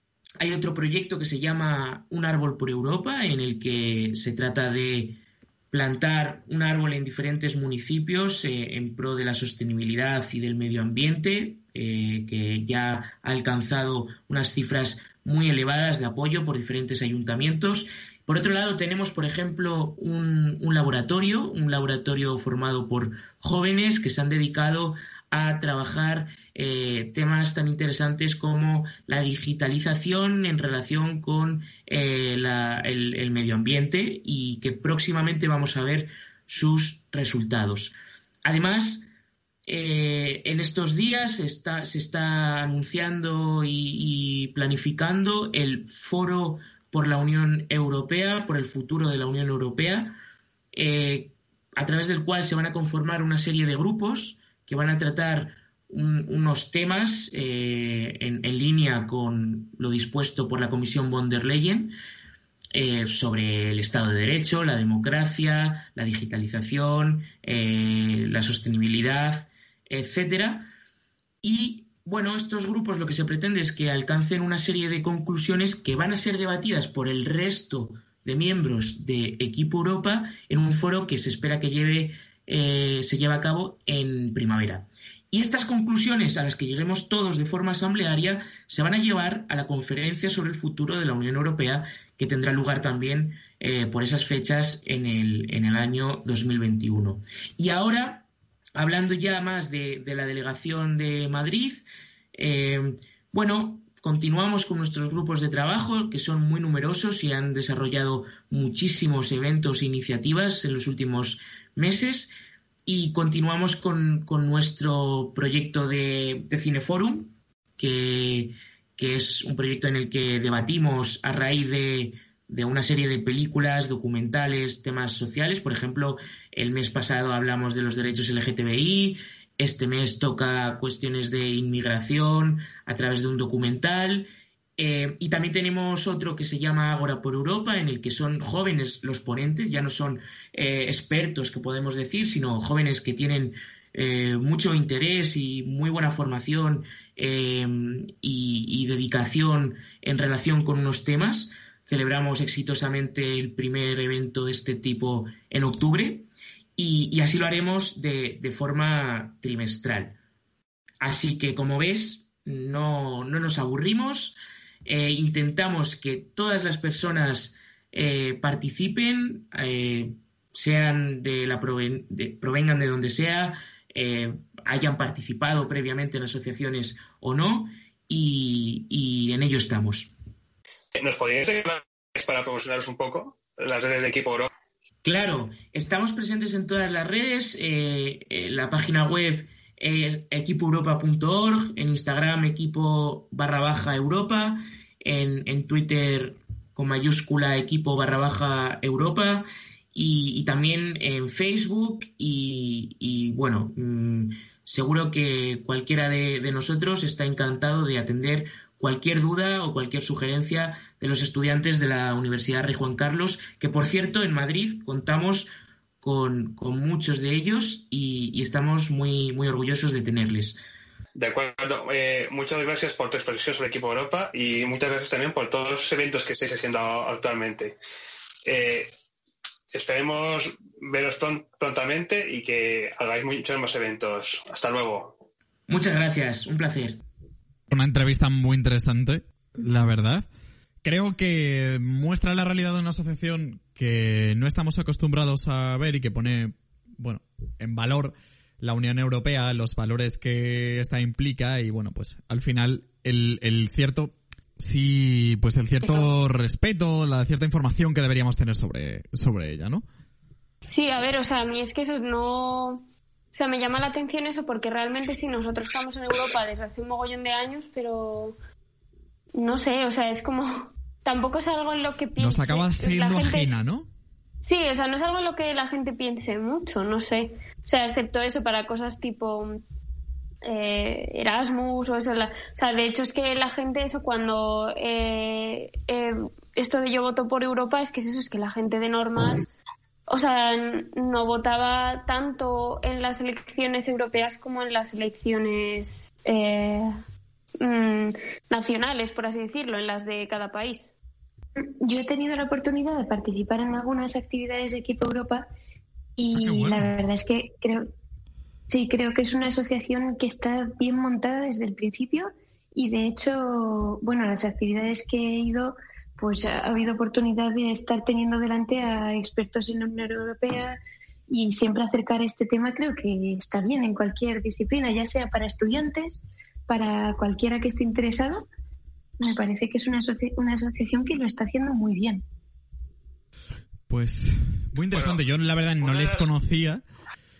hay otro proyecto que se llama Un árbol por Europa, en el que se trata de plantar un árbol en diferentes municipios en pro de la sostenibilidad y del medio ambiente, eh, que ya ha alcanzado unas cifras muy elevadas de apoyo por diferentes ayuntamientos. Por otro lado, tenemos, por ejemplo, un, laboratorio, un laboratorio formado por jóvenes que se han dedicado a trabajar eh, temas tan interesantes como la digitalización en relación con eh, el, medio ambiente y que próximamente vamos a ver sus resultados. Además, eh, en estos días se está anunciando y, planificando el foro por la Unión Europea, por el futuro de la Unión Europea, a través del cual se van a conformar una serie de grupos que van a tratar unos temas eh, en, línea con lo dispuesto por la Comisión von der Leyen eh, sobre el Estado de Derecho, la democracia, la digitalización, eh, la sostenibilidad, etcétera. Y bueno, estos grupos lo que se pretende es que alcancen una serie de conclusiones que van a ser debatidas por el resto de miembros de Equipo Europa en un foro que se espera que lleve eh, se lleva a cabo en primavera. Y estas conclusiones a las que lleguemos todos de forma asamblearia se van a llevar a la conferencia sobre el futuro de la Unión Europea que tendrá lugar también eh, por esas fechas en el, en el, año 2021. Y ahora, hablando ya más de, la delegación de Madrid, eh, bueno, continuamos con nuestros grupos de trabajo que son muy numerosos y han desarrollado muchísimos eventos e iniciativas en los últimos meses. Y continuamos con, nuestro proyecto de, Cineforum, que, es un proyecto en el que debatimos a raíz de, una serie de películas, documentales, temas sociales. Por ejemplo, el mes pasado hablamos de los derechos LGTBI, este mes toca cuestiones de inmigración a través de un documental eh, y también tenemos otro que se llama Agora por Europa, en el que son jóvenes los ponentes, ya no son eh, expertos que podemos decir, sino jóvenes que tienen eh, mucho interés y muy buena formación y, dedicación en relación con unos temas. Celebramos exitosamente el primer evento de este tipo en octubre y, así lo haremos de, de, forma trimestral. Así que, como ves, no, no nos aburrimos. Eh, intentamos que todas las personas eh, participen, eh, sean de la provengan de donde sea, hayan participado previamente en asociaciones o no, y, en ello estamos. ¿Nos podríais ayudar para promocionaros un poco las redes de Equipo Europa? Claro, estamos presentes en todas las redes, la página web equipoeuropa.org, en Instagram equipo barra baja Europa, en, Twitter con mayúscula equipo barra baja Europa y, también en Facebook y, bueno, mm, seguro que cualquiera de, nosotros está encantado de atender cualquier duda o cualquier sugerencia de los estudiantes de la Universidad Rey Juan Carlos, que por cierto en Madrid contamos con, muchos de ellos y, estamos muy, muy orgullosos de tenerles. De acuerdo. Eh, muchas gracias por tu expresión sobre Equipo Europa y muchas gracias también por todos los eventos que estáis haciendo actualmente. Eh, esperemos veros prontamente y que hagáis muchos más eventos. Hasta luego. Muchas gracias. Un placer. Una entrevista muy interesante, la verdad. Creo que muestra la realidad de una asociación que no estamos acostumbrados a ver y que pone, bueno, en valor la Unión Europea, los valores que esta implica y bueno, pues al final el, el cierto sí, pues el cierto respeto, la cierta información que deberíamos tener sobre, sobre ella, ¿no? Sí, a ver, o sea, a mí es que eso no... O sea, me llama la atención eso porque realmente sí, nosotros estamos en Europa desde hace un mogollón de años, pero no sé, o sea, es como... Tampoco es algo en lo que piense. Nos acaba siendo ajena, ¿no? Sí, o sea, no es algo en lo que la gente piense mucho, no sé. O sea, excepto eso para cosas tipo eh, Erasmus o eso. o sea, de hecho es que la gente eso cuando eh, eh, esto de yo voto por Europa es que es eso, es que la gente de normal o sea, no votaba tanto en las elecciones europeas como en las elecciones eh, mm, nacionales, por así decirlo, en las de cada país. Yo he tenido la oportunidad de participar en algunas actividades de Equipo Europa y Ah, la verdad es que creo, sí, creo que es una asociación que está bien montada desde el principio y de hecho, bueno, las actividades que he ido pues ha habido oportunidad de estar teniendo delante a expertos en la Unión Europea y siempre acercar este tema creo que está bien en cualquier disciplina, ya sea para estudiantes, para cualquiera que esté interesado. Me parece que es una, asoci- una asociación que lo está haciendo muy bien. Pues muy interesante. Bueno, yo la verdad no les conocía,